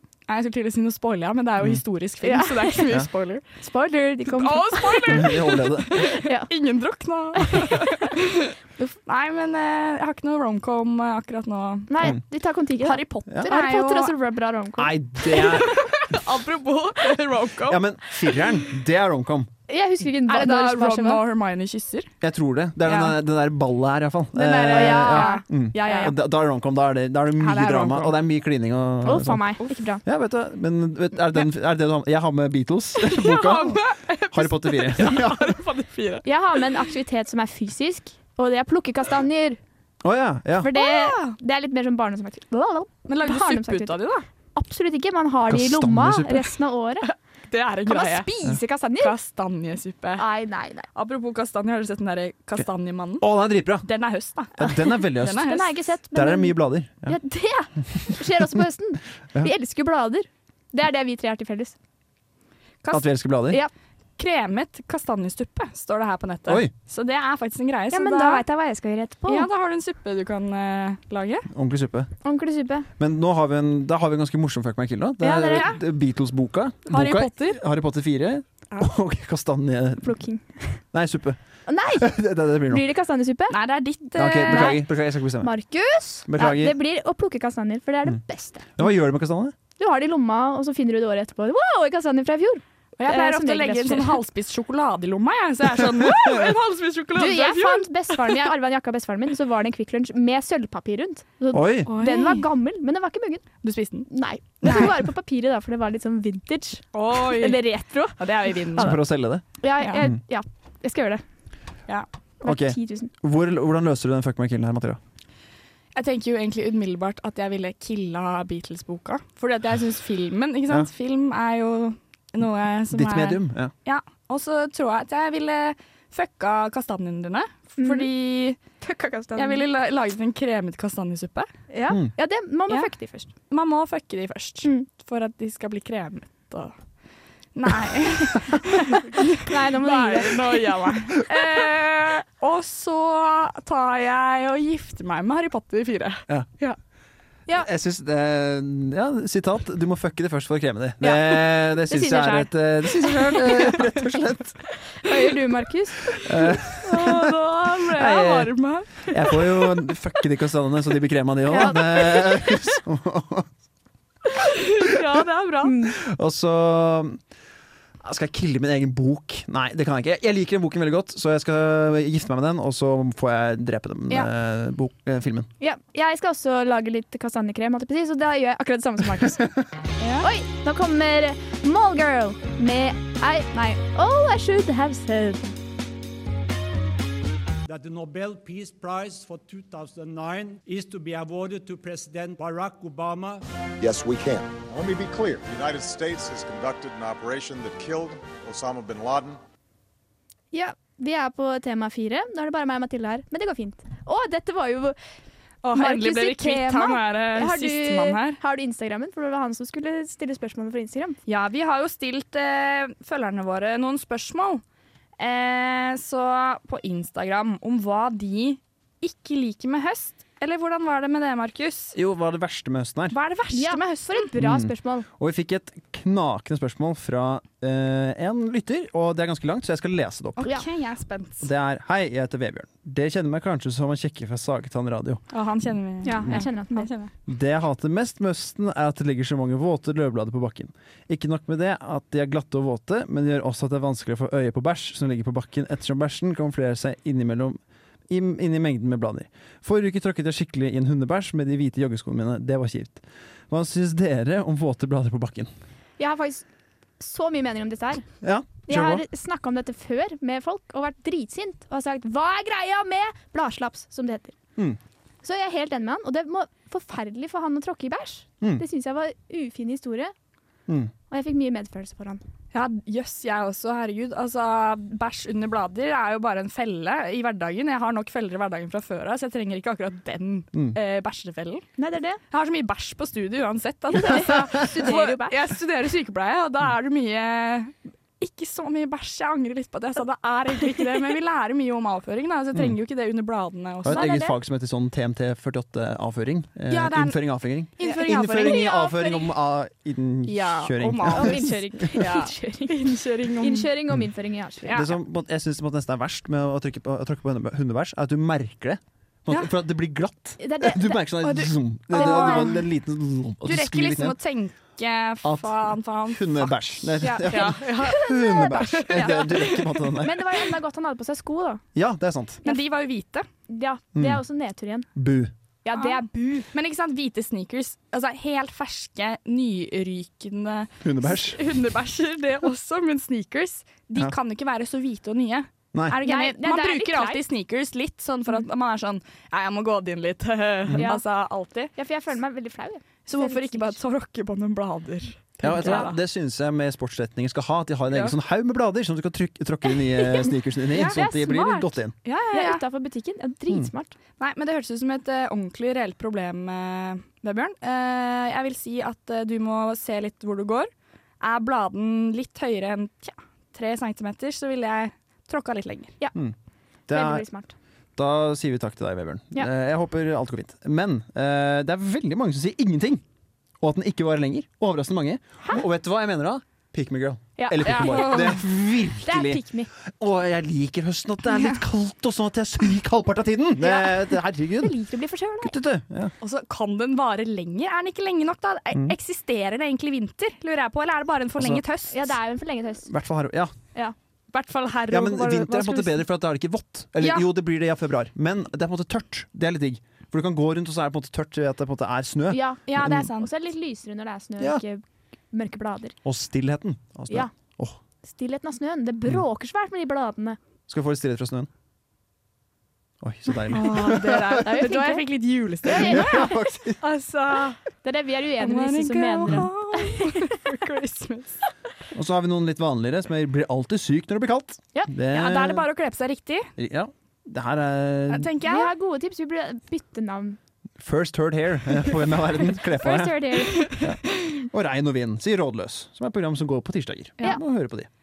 Nei, jeg skulle til å si noe spoiler, ja, men det er jo Mm. historisk film, Ja. så det er ikke så Ja. mye spoiler. Spoiler! De Å, kommer spoiler! Jeg overlevde. Ingen drukna! Nei, men eh, jeg har ikke noe romcom eh, akkurat nå. Nei, Mm. de tar Kon-Tiki. da. Harry Potter Harry er Potter jo og så bra- bra romcom. Nei, det er Apropos romcom. Ja, men fireren, det er romcom. Jeg husker ikke Er det da når hva som Ron var. og Hermione kysser? Jeg tror det. Det er den, Ja. der- det der ballet her, iallfall. Den der, ja. Mm. Ja, ja, Og ja. Eh, da, da er det romcom. Da er det, da er det mye Ja, det er drama, rom-com. og det er mye klining og Å, og faen sånn. meg. Ikke bra. Ja, vet du, men vet, er, det den, er det det du har med? Jeg har med Beatles-boka. Ja, Harry Potter 4. Ja. Harry Potter 4. Jeg har med en aktivitet som er fysisk, og det er plukke kastanjer. Å ja, ja. For det, det er litt mer sånn barndomsaktivitet. Men lagde du suppe ut av de, da? Absolutt ikke. Man har de i lomma Kastanjesuppe. resten av året. Det er en Kan man greie. spise kastanjer? Kastanjesuppe. Nei, nei, nei. Apropos kastanje, har du sett den derre Kastanjemannen? Å, den er dritbra! Den er høst, da. Ja, Den er veldig Den øst. er Den har jeg høst. ikke sett. men Der er det den- mye blader. Ja. Ja, det skjer også på høsten. Vi elsker blader. Det er det vi tre har til felles. At vi elsker blader. Ja. Kremet kastanjesuppe står det her på nettet. Oi. Så det er faktisk en greie. Ja, så men da veit jeg hva jeg skal gjøre etterpå. ja, da har du en suppe du kan eh, lage. Ordentlig suppe. Ordentlig suppe. Men nå har vi en, da har vi en ganske morsom fuck my kill. Da. Det Ja, er, det er det er Beatles-boka. Harry Boka- Potter. Harry Potter 4. Og kastanje... Plukking. Nei, suppe. Å, Nei! Det, det, det blir nå. Blir det kastanjesuppe? Nei, det er ditt. Ja, ok, eh, beklager, beklager, jeg skal ikke bestemme. Markus! Ja, Beklager. Mm. det blir å plukke kastanjer, for det er det beste. Ja, hva gjør du med kastanjene? Du har det i lomma, og så finner du det året etterpå. Wow, en kastanje fra i fjor! Og jeg Det er pleier som ofte å regel legge en best. sånn halvspist sjokolade i lomma, jeg. Så jeg er sånn wow, en Du, halvspist sjokolade jeg fant bestefaren min, jeg arva en jakke av bestefaren min, så var det en Kvikk Lunsj med sølvpapir rundt. Så Oi! den var gammel, men den var ikke muggen. Du spiste den? Nei. Det sto bare på papiret, da, for det var litt sånn vintage. Oi. Eller retro. ja, det er jo i vinden. Så prøv å selge det. Ja, Ja. jeg, ja, jeg skal gjøre det. Ja. Det var Ok. 10 000. Hvor, hvordan løser du den fuck my killen her, Mathilda? Jeg tenker jo egentlig umiddelbart at jeg ville killa Beatles-boka. Fordi at jeg syns filmen ikke sant? Film er jo noe som Ditt er medium? Ja. Og så tror jeg at jeg ville fucka kastanjene dine. Mhm. Fordi Fucka kastanjer. jeg ville la laget en kremet kastanjesuppe. Ja, Mm. ja det, man må Ja. fucke de først. Man må fucke de først Mm. for at de skal bli kremet og Nei. Nei, nå må du gi deg. nå gir jeg meg. Eh, og så tar jeg og gifter meg med Harry Potter 4. Ja. Jeg syns det Ja, sitat. Du må fucke det først for å kreme det. Det, det syns sier jeg er seg et eh, Det sier seg sjøl, eh, rett og slett. Hva gjør du, Markus? Og da ble jeg Nei, eh, varm her. Jeg får jo fucke de kastanjene så de blir krema, de eh, òg. Ja. Ja, det er bra. Og så skal jeg kille min egen bok? Nei, det kan jeg ikke. Jeg liker den boken veldig godt, så jeg skal gifte meg med den, og så får jeg drepe den Ja. eh, bok, eh, filmen. Ja, jeg skal også lage litt kastanjekrem, holdt jeg på å si, så da gjør jeg akkurat det samme som Markus. Ja. Oi, nå kommer Mallgirl med I, Nei, All I Should Have Said. that the Nobel Peace Prize for 2009 is to be awarded to President Barack Obama Yes, we can. Let me be clear. The United States has conducted an operation that killed Osama bin Laden. Ja, vi er på tema fire. Nå er det bare meg og Mathilde her, men det går fint. Å, dette var jo Og Markus endelig ble vi i kvitt tema. han her, har du, sistemann her. har du Instagrammen? For det var han som skulle stille spørsmålet for Instagram. Ja, vi har jo stilt eh, følgerne våre noen spørsmål. Eh, så på Instagram om hva de ikke liker med høst. Eller hvordan var det med det, Markus? Jo, hva er det verste med høsten her? Hva er det verste Ja, med for høsten? et bra spørsmål. Og vi fikk et knakende spørsmål fra eh, en lytter, og det er ganske langt, så jeg skal lese det opp. OK, Ja. jeg er spent. Og Det er Hei, jeg heter Vebjørn. Dere kjenner meg kanskje som en kjekke fra Sagetann radio. Og han kjenner vi. Ja, Mm. jeg kjenner at Han den kjenner vi. Det jeg hater mest med høsten, er at det ligger så mange våte løvblader på bakken. Ikke nok med det at de er glatte og våte, men det gjør også at det er vanskelig å få øye på bæsj som ligger på bakken, ettersom bæsjen kamuflerer seg innimellom inn inn i mengden med blader. Forrige uke tråkket jeg skikkelig i en hundebæsj med de hvite joggeskoene mine. Det var kjipt. Hva syns dere om våte blader på bakken? Jeg har faktisk så mye meninger om dette her. Ja, Jeg kjør har på. snakka om dette før med folk og vært dritsint og har sagt 'hva er greia med bladslaps', som det heter. Mm. Så jeg er helt enig med han, og det var forferdelig for han å tråkke i bæsj. Mm. Det syns jeg var ufin historie, Mm. og jeg fikk mye medfølelse for han. Ja, jøss, jeg også, herregud. Altså, bæsj under blader er jo bare en felle i hverdagen. Jeg har nok feller i hverdagen fra før av, så jeg trenger ikke akkurat den Mm. eh, bæsjefellen. Nei, det er det. Jeg har så mye bæsj på studiet uansett. Altså. Studerer jo bæsj. Jeg studerer sykepleie, og da er det mye Ikke så mye bæsj, jeg angrer litt på at jeg sa det er egentlig ikke det, men vi lærer mye om avføring, da, så jeg trenger jo ikke det under bladene Jeg også. har Mm. et Nei, det er eget fag som heter sånn TMT48-avføring. Eh, Ja, det er en- Innføring og avføring. Innføring, Innføring i avføring. avføring om av Ja, og innkjøring. manus. Og innkjøring. Ja. Innkjøring. Innkjøring om Mm. Innkjøring om innføring i avkjøring. Ja. Det som på en måte- jeg syns nesten er verst med å trykke på, å tråkke på hunde- hundebæsj, er at du merker det. På en måte, Ja. For at det blir glatt. Det er det, Du det, merker sånn og at du- zoom. Det, det, og- det, var en liten zoom, og Du så sklir rekker litt liksom ned. å tenke At faen, faen. Hundebæsj. Nei, Ja, ja, ja, ja. Hundebæsj. Det- Du rekker på en måte den der. men det var jo enda godt han hadde på seg sko, da. Ja, det er sant. Men de var jo hvite. Ja, Det Mm. er også nedtur igjen. Bu. Ja, det er bu. Men ikke sant, hvite sneakers, altså helt ferske, nyrykende Hundebæsj. hundebæsjer, det også, men sneakers, de Ja. kan jo ikke være så hvite og nye. Nei. Er det ikke Nei, enig? det- Man det er litt Mm. bruker alltid sneakers litt, sånn for at man er sånn Ja, jeg må gå det inn litt. altså alltid. Ja, for jeg føler meg veldig flau. jeg. Så hvorfor ikke bare tråkke på noen blader? Ja, vet du hva? Ja. Det syns jeg med sportsretninger skal ha. At de har en Ja. egen sånn haug med blader som du kan trykke, tråkke de nye sneakersene inn i. Ja, det sånn at er de blir smart. godt inn. Ja, Jeg er utafor butikken. Mm. Ja, dritsmart. Nei, men det hørtes ut som et eh, ordentlig reelt problem, eh, Vebjørn. Eh, jeg vil si at eh, du må se litt hvor du går. Er bladen litt høyere enn tja, tre centimeter, så ville jeg tråkka litt lenger. Det Veldig, er, veldig smart. da sier vi takk til deg, Vebjørn. Ja. Eh, Jeg håper alt går fint. Men eh, det er veldig mange som sier ingenting. Og at den ikke varer lenger. Overraskende mange. Og vet du hva jeg mener da? Pick me girl. Ja. Eller pick me boy. Det er Det er virkelig pick me. Å, jeg liker høsten. At det er litt kaldt, og sånn at jeg er syk halvparten av tiden. Det, det, herregud. Jeg liker å bli forkjøla. Gutt, vet du. Ja. Og så kan den vare lenger. Er den ikke lenge nok, da? E- Mm. Eksisterer det egentlig vinter, lurer jeg på, eller er det bare en Altså- forlenget høst? Ja, det er jo en forlenget høst. I hvert fall her. Ja. I hvert fall her Ja, og- men hva- hva vinter er på en skulle måte du si? bedre, for at da er det ikke vått. Eller Ja. jo, det blir det i februar, men det er på en måte tørt. Det er litt digg. For du kan gå rundt, og så er det på en måte tørt ved at det på en måte er snø. Ja, Ja, det er Og sant. så er det litt lysere når det er snø, Ja. ikke mørke blader. Og stillheten av snø. Ja. Åh. Stillheten av snøen. Det bråker svært med de bladene. Skal vi få litt stillhet fra snøen? Oi, så deilig. Å, dere er- er jo Vet du hva, jeg flinke. fikk litt julestemning. Det Ja, faktisk. Altså, er det vi er uenige med disse som mener det. For Christmas. og så har vi noen litt vanligere, som er, blir alltid syk når det blir kaldt. Ja. det, Ja, Da er det bare å kle på seg riktig, Ja. Det her er Vi tenker jeg. har gode tips. Vi burde bytte navn. first heard hair eh, på Hvem er verden? Kle på First deg. heard here. Og Regn og vind, sier Rådløs, som er et program som går på tirsdager. Ja. Må høre på de.